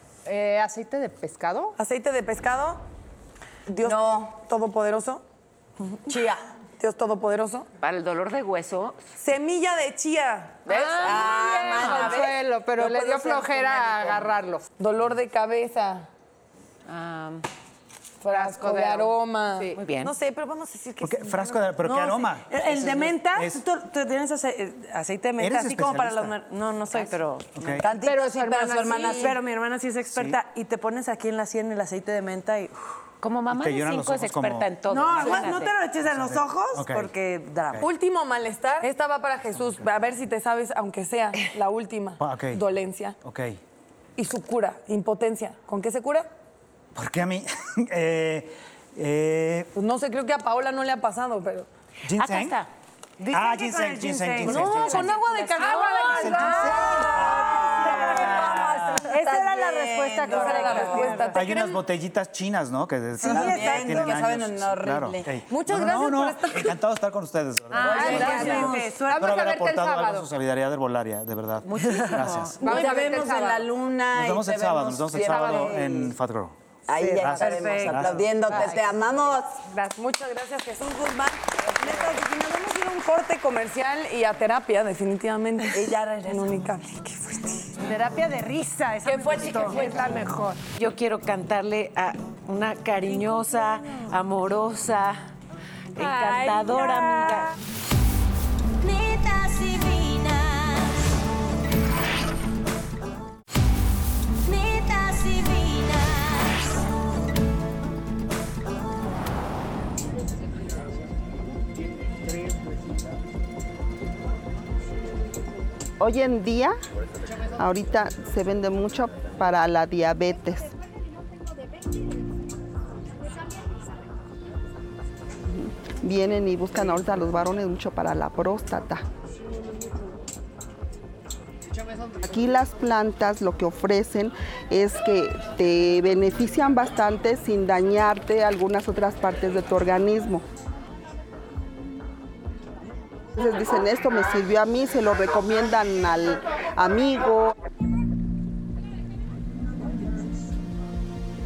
Eh, ¿Aceite de pescado? Aceite de pescado. Dios No. todopoderoso. Chía. Dios todopoderoso. Para el dolor de hueso. Semilla de chía. ¿Ves? Ah, mana, ¿ves? Consuelo, pero No le puedo dio ser flojera genérico. agarrarlo. Dolor de cabeza. ah, Frasco de de aroma. Sí. Muy bien. No sé, pero vamos a decir que Porque sí. frasco de- ¿Pero qué aroma? sí. El, el de menta, es- tú, tú tienes ace- eh, aceite de menta, ¿Eres así como para los... especialista? No, Ah, no soy, pero... Ok. Tantito, Pero su sí, hermana pero su hermana sí. sí. Pero mi hermana sí es experta y te pones aquí en la sien el aceite de menta y... Como mamá Te de lloran los cinco es ojos como- experta en todo. No, además imagínate. no te lo eches en los ojos Ok. porque da. Último malestar. Esta va para Jesús. A ver si te sabes, aunque sea la última. Ah, ok. Dolencia. Ok. Y su cura, impotencia. ¿Con qué se cura? ¿Por qué a mí? eh, eh, Pues no sé, creo que a Paola no le ha pasado, pero. Acá ¿Ginseng? está. Dicen Ah, que con ginseng, el ginseng, ginseng. ginseng. No, ginseng. con agua Ah, de calzón. Es el Ah, ginseng. Esa era la respuesta Esa era la correcta. respuesta. Te Hay unas queremos- botellitas chinas, ¿no? Que, de- que exacto. tienen que saben años. horrible. Claro, ok. Muchas No, no, gracias no, por estar- Encantado de estar con ustedes. de verdad. Ay, gracias. gracias. Suerte. Vamos Espero a haber verte el aportado algo a sábado. su solidaridad herbolaria, de verdad. Muchísimas gracias. Vamos a Nos verte el vemos en la sábado. luna. Nos y vemos te el sábado, nos vemos el sábado Sí. en Fat Girl. Ahí ya Gracias. estaremos Perfecto. aplaudiéndote. Te amamos. Gracias. Muchas gracias, Jesús Guzmán. Neta, si nos vamos a ir a un corte comercial y a terapia, definitivamente. Y ya regresamos. En Unicable. Qué fuerte. Terapia de risa. Esa Qué me fuerte, gustó. qué fuerte. Es la mejor. Yo quiero cantarle a una cariñosa, amorosa, encantadora amiga. Netas divinas. Netas divinas. Hoy en día, ahorita se vende mucho para la diabetes. Vienen y buscan ahorita a los varones mucho para la próstata. Aquí las plantas lo que ofrecen es que te benefician bastante sin dañarte algunas otras partes de tu organismo. Entonces dicen esto me sirvió a mí, se lo recomiendan al amigo.